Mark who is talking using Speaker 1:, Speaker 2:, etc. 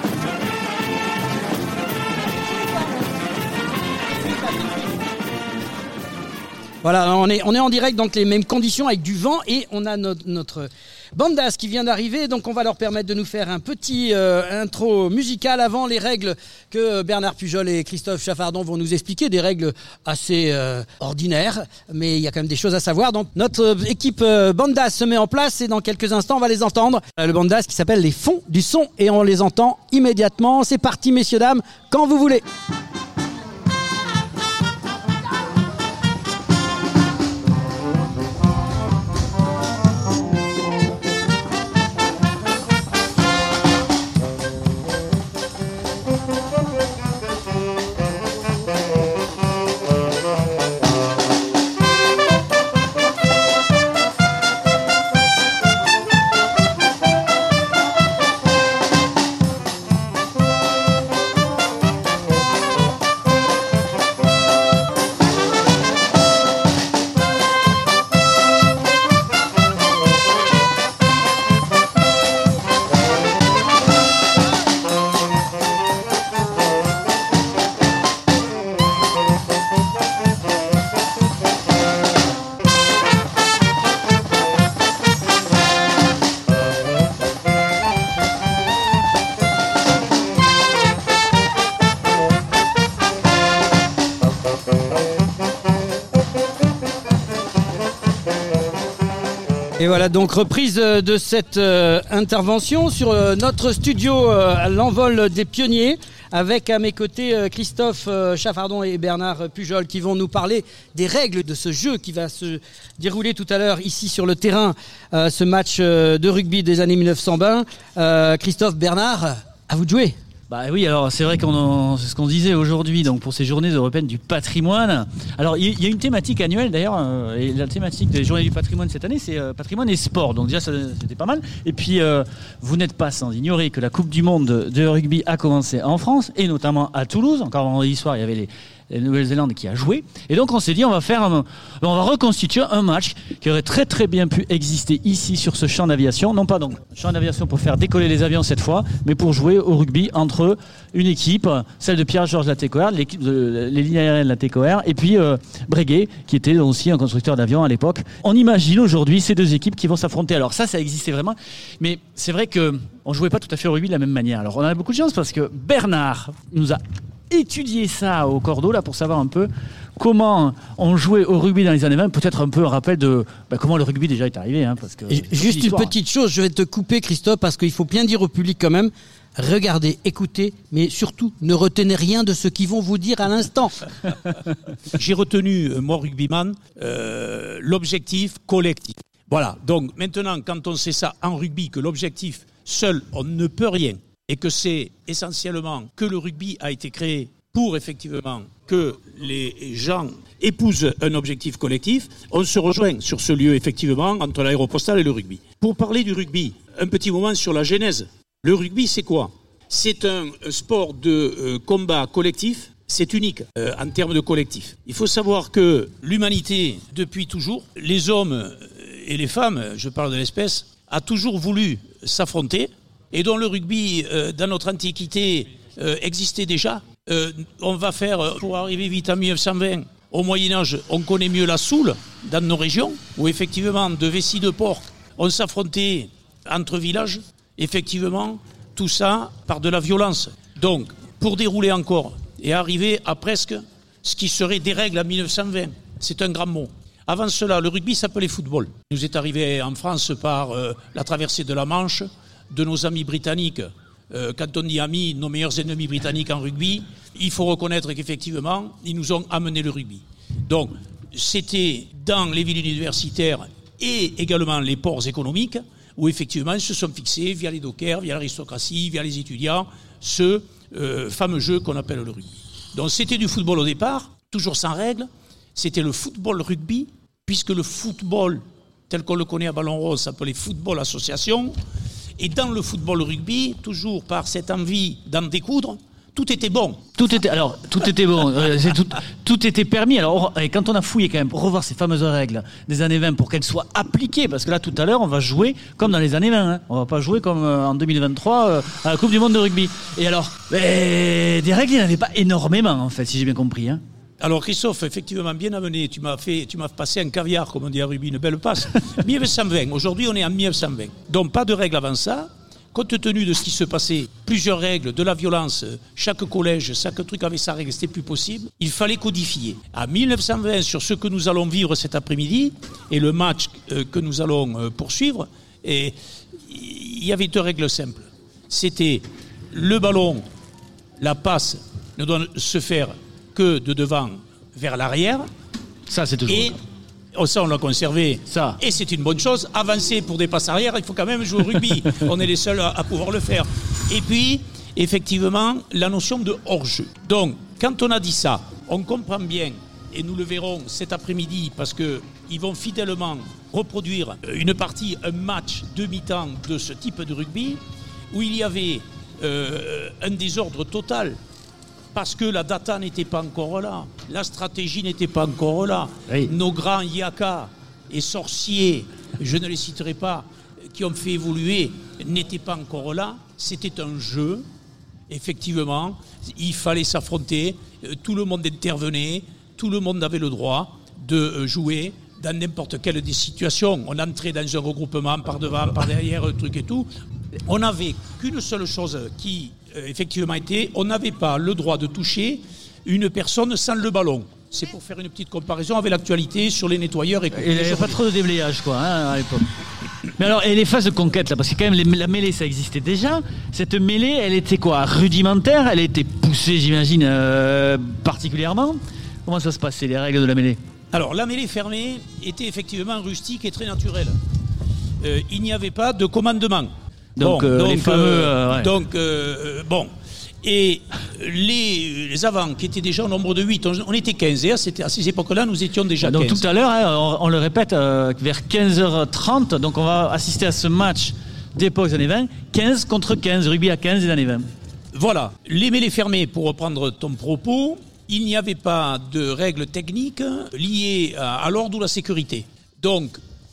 Speaker 1: Voilà, on est, on est en direct, donc les mêmes conditions avec du vent et on a notre, bandas qui vient d'arriver. Donc on va leur permettre de nous faire un petit euh, intro musical avant les règles que Bernard Pujol et Christophe Chaffardon vont nous expliquer. Des règles assez euh, ordinaires, mais il y a quand même des choses à savoir. Donc notre équipe euh, bandas se met en place et dans quelques instants on va les entendre. Le bandas qui s'appelle les fonds du son et on les entend immédiatement. C'est parti messieurs dames, quand vous voulez. Donc reprise euh, de cette euh, intervention sur euh, notre studio à l'envol des pionniers avec à mes côtés Christophe Chaffardon et Bernard Pujol qui vont nous parler des règles de ce jeu qui va se dérouler tout à l'heure ici sur le terrain, ce match de rugby des années 1920. Euh, Christophe, Bernard, à vous de jouer.
Speaker 2: Bah oui, alors c'est vrai qu'on c'est ce qu'on disait aujourd'hui, donc pour ces journées européennes du patrimoine. Alors il y, a une thématique annuelle d'ailleurs, euh, et la thématique des journées du patrimoine cette année, c'est euh, patrimoine et sport. Donc déjà c'était pas mal. Et puis euh, vous n'êtes pas sans ignorer que la Coupe du Monde de rugby a commencé en France et notamment à Toulouse. Encore vendredi soir, il y avait les la Nouvelle-Zélande qui a joué. Et donc on s'est dit on va faire on va reconstituer un match qui aurait très très bien pu exister ici sur ce champ d'aviation. Non pas donc champ d'aviation pour faire décoller les avions cette fois, mais pour jouer au rugby entre une équipe, celle de Pierre-Georges Latécoère, l'équipe de les lignes aériennes Latécoère, et puis euh, Breguet, qui était aussi un constructeur d'avions à l'époque. On imagine aujourd'hui ces deux équipes qui vont s'affronter. Alors ça, ça existait vraiment, mais c'est vrai que on jouait pas tout à fait au rugby de la même manière. Alors on a beaucoup de chance parce que Bernard nous a étudié ça au cordeau là pour savoir un peu comment on jouait au rugby dans les années 20 peut-être un peu un rappel de bah, comment le rugby déjà est arrivé hein, parce que
Speaker 1: Et Juste une petite chose, je vais te couper Christophe parce qu'il faut bien dire au public quand même, regardez, écoutez, mais surtout ne retenez rien de ce qu'ils vont vous dire à l'instant.
Speaker 3: J'ai retenu, euh, moi, rugbyman, euh, l'objectif collectif. Voilà. Donc maintenant, quand on sait ça en rugby, que l'objectif seul, on ne peut rien, et que c'est essentiellement que le rugby a été créé pour effectivement que les gens épousent un objectif collectif, on se rejoint sur ce lieu effectivement entre l'aéropostale et le rugby. Pour parler du rugby, un petit moment sur la genèse. Le rugby, c'est quoi? C'est un sport de euh, combat collectif. C'est unique euh, en termes de collectif. Il faut savoir que l'humanité, depuis toujours, les hommes euh, et les femmes, je parle de l'espèce, a toujours voulu s'affronter et dont le rugby, euh, dans notre antiquité, euh, existait déjà. Euh, on va faire, pour arriver vite en 1920, au Moyen-Âge, on connaît mieux la Soule, dans nos régions, où effectivement, de vessies de porc, on s'affrontait entre villages. Effectivement, tout ça par de la violence. Donc, pour dérouler encore et arriver à presque ce qui serait des règles en 1920, c'est un grand mot. Avant cela, le rugby s'appelait football. Il nous est arrivé en France par la traversée de la Manche, de nos amis britanniques. Euh, quand on dit amis, nos meilleurs ennemis britanniques en rugby, il faut reconnaître qu'effectivement, ils nous ont amené le rugby. Donc, c'était dans les villes universitaires et également les ports économiques où effectivement ils se sont fixés via les dockers, via l'aristocratie, via les étudiants, ce euh, fameux jeu qu'on appelle le rugby. Donc c'était du football au départ, toujours sans règles. C'était le football rugby, puisque le football tel qu'on le connaît à Ballon Rose s'appelait football association. Et dans le football rugby, toujours par cette envie d'en découdre, tout était bon.
Speaker 2: Tout était alors tout était bon, euh, tout, était permis. Alors quand on a fouillé quand même pour revoir ces fameuses règles des années 20 pour qu'elles soient appliquées, parce que là tout à l'heure on va jouer comme dans les années 20. Hein. On va pas jouer comme euh, en 2023 euh, à la Coupe du Monde de rugby. Et alors? Ben, des règles il n'y en avait pas énormément en fait, si j'ai bien compris. Hein.
Speaker 3: Alors Christophe, effectivement, bien amené. Tu m'as fait, tu m'as passé un caviar, comme on dit à rugby, une belle passe. 1920. Aujourd'hui, on est en 1920. Donc pas de règles avant ça. Compte tenu de ce qui se passait, plusieurs règles, de la violence, chaque collège, chaque truc avait sa règle, c'était plus possible. Il fallait codifier. À 1920, sur ce que nous allons vivre cet après-midi et le match euh, que nous allons euh, poursuivre, et il y avait deux règles simples. C'était le ballon, la passe ne doit se faire que de devant vers l'arrière.
Speaker 2: Ça c'est toujours.
Speaker 3: Et oh, ça, on l'a conservé.
Speaker 2: Ça.
Speaker 3: Et c'est une bonne chose. Avancer pour des passes arrière, il faut quand même jouer au rugby. on est les seuls à, à pouvoir le faire. Et puis, effectivement, la notion de hors-jeu. Donc, quand on a dit ça, on comprend bien, et nous le verrons cet après-midi, parce qu'ils vont fidèlement reproduire une partie, un match demi-temps de ce type de rugby, où il y avait euh, un désordre total parce que la data n'était pas encore là, la stratégie n'était pas encore là.
Speaker 2: Oui.
Speaker 3: Nos grands yaka et sorciers, je ne les citerai pas, qui ont fait évoluer, n'étaient pas encore là. C'était un jeu, effectivement, il fallait s'affronter, euh, tout le monde intervenait, tout le monde avait le droit de euh, jouer dans n'importe quelle des situations. On entrait dans un regroupement par devant, par derrière, truc et tout. On n'avait qu'une seule chose qui, euh, effectivement, était on n'avait pas le droit de toucher une personne sans le ballon. C'est pour faire une petite comparaison avec l'actualité sur les nettoyeurs et
Speaker 2: Et il n'y avait pas trop de déblayage, quoi, hein, à l'époque. Mais alors, et les phases de conquête, là, parce que quand même, les- la mêlée, ça existait déjà. Cette mêlée, elle était quoi Rudimentaire? Elle était poussée, j'imagine, euh, particulièrement? Comment ça se passait, les règles de la mêlée?
Speaker 3: Alors, la mêlée fermée était effectivement rustique et très naturelle. Euh, il n'y avait pas de commandement.
Speaker 2: Donc, euh, les fameux, euh, ouais.
Speaker 3: donc, euh, euh, bon. Et les, les avants, qui étaient déjà au nombre de 8, on, on était 15. Et à, cette- à ces époques-là, nous étions déjà
Speaker 2: Donc
Speaker 3: 15.
Speaker 2: tout à l'heure, hein, on, on le répète, euh, vers 15h30, donc on va assister à ce match d'époque des années 20, 15 contre 15, rugby à 15 des années 20.
Speaker 3: Voilà, les mêlées fermées, pour reprendre ton propos, il n'y avait pas de règles techniques liées à, à l'ordre ou la sécurité. Donc,